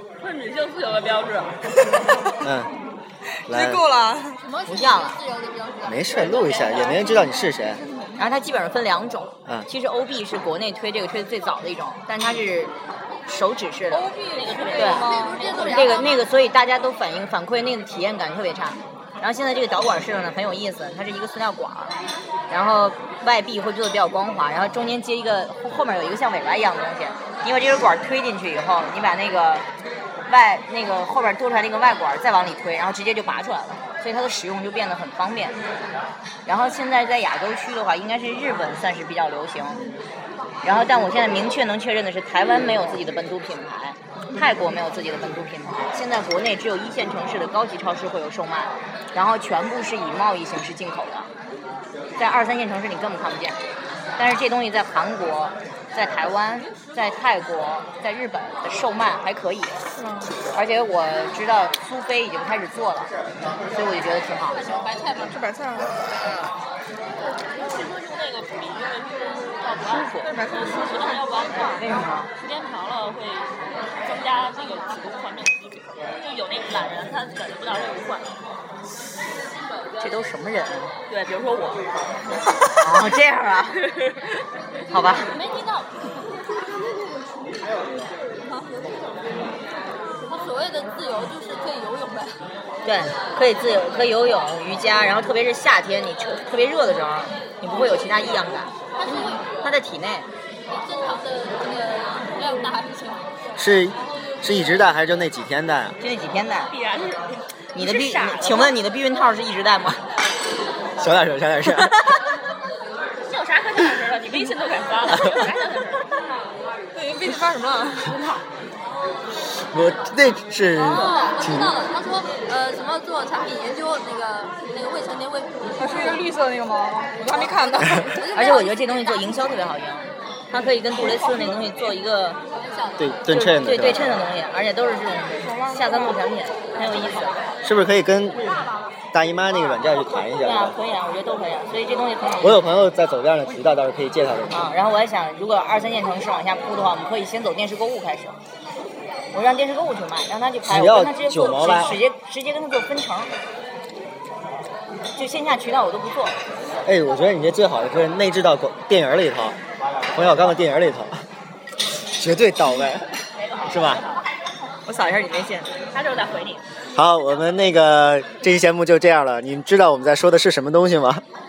这是女性自由的标志。嗯， 来这，够了，什么是不要了自由的标志啊？没事，录一 下，也没人知道你是谁。然后它基本上分两种，嗯其实 OB 是国内推这个推的最早的一种，但它是手指式的。欧币那个是对这个吗？这不是那个那个，所以大家都反映反馈那个体验感特别差。然后现在这个导管式的呢很有意思，它是一个塑料管儿，然后外壁会做的比较光滑，然后中间接一个后后面有一个像尾巴一样的东西，你把这根管儿推进去以后，你把那个外那个后边多出来那个外管儿再往里推，然后直接就拔出来了，所以它的使用就变得很方便。然后现在在亚洲区的话，应该是日本算是比较流行。然后，但我现在明确能确认的是，台湾没有自己的本土品牌，泰国没有自己的本土品牌。现在国内只有一线城市的高级超市会有售卖，然后全部是以贸易形式进口的，在二三线城市你根本看不见。但是这东西在韩国、在台湾、在泰国、在日本的售卖还可以，而且我知道苏菲已经开始做了，所以我就觉得挺好。白菜吗？这白菜吗？据说用那个笔用的是要不舒服要白菜舒服，然后要不然为什么？时间长了会增加那个子宫环症机制，就有那种懒人他感觉不到这个管。这都什么人啊？对，比如说我，哦，这样啊？好吧。没听到。他所谓的自由就是可以游泳呗，对，可以自由，可以游泳、瑜伽，然后特别是夏天，你特特别热的时候，你不会有其他异样感。它是会它在体内，比正常的这个量大一些。是是一直戴还是就那几天戴？就那几天戴。必然是你的是避傻子，吗请啊问你的避孕套是一直戴吗？小点声，小 点声。这有啥可想知的？你微信都敢发了，有啥想知的？对，微信发什么了？我那是哦，我知挺道了，他说呃什么做产品研究那个那个未成年未啊是一个绿色的那个吗？我都还没看到。 而且我觉得这东西做营销特别好用，它可以跟杜蕾斯那个东西做一个对对称的，对是对吧？称的东西，而且都是这种下三路产品，很有意思。是不是可以跟大姨妈那个软件去谈一对啊下？，可以啊，我觉得都可以啊，所以这东西很好我用。有朋友在走量的提到，到时候可以介绍给你。啊，然后我也想，如果二三线城市往下铺的话，我们可以先走电视购物开始。我让电视购物去卖，让他去拍，只我要跟他直接做， 9毛八直直接直接跟他做分成，就线下渠道我都不做。哎，我觉得你这最好的是内置到广电影里头，冯小刚的电影里头，绝对到位，是吧？我扫一下你微信，他就是在回你。好，我们那个这期节目就这样了。你们知道我们在说的是什么东西吗？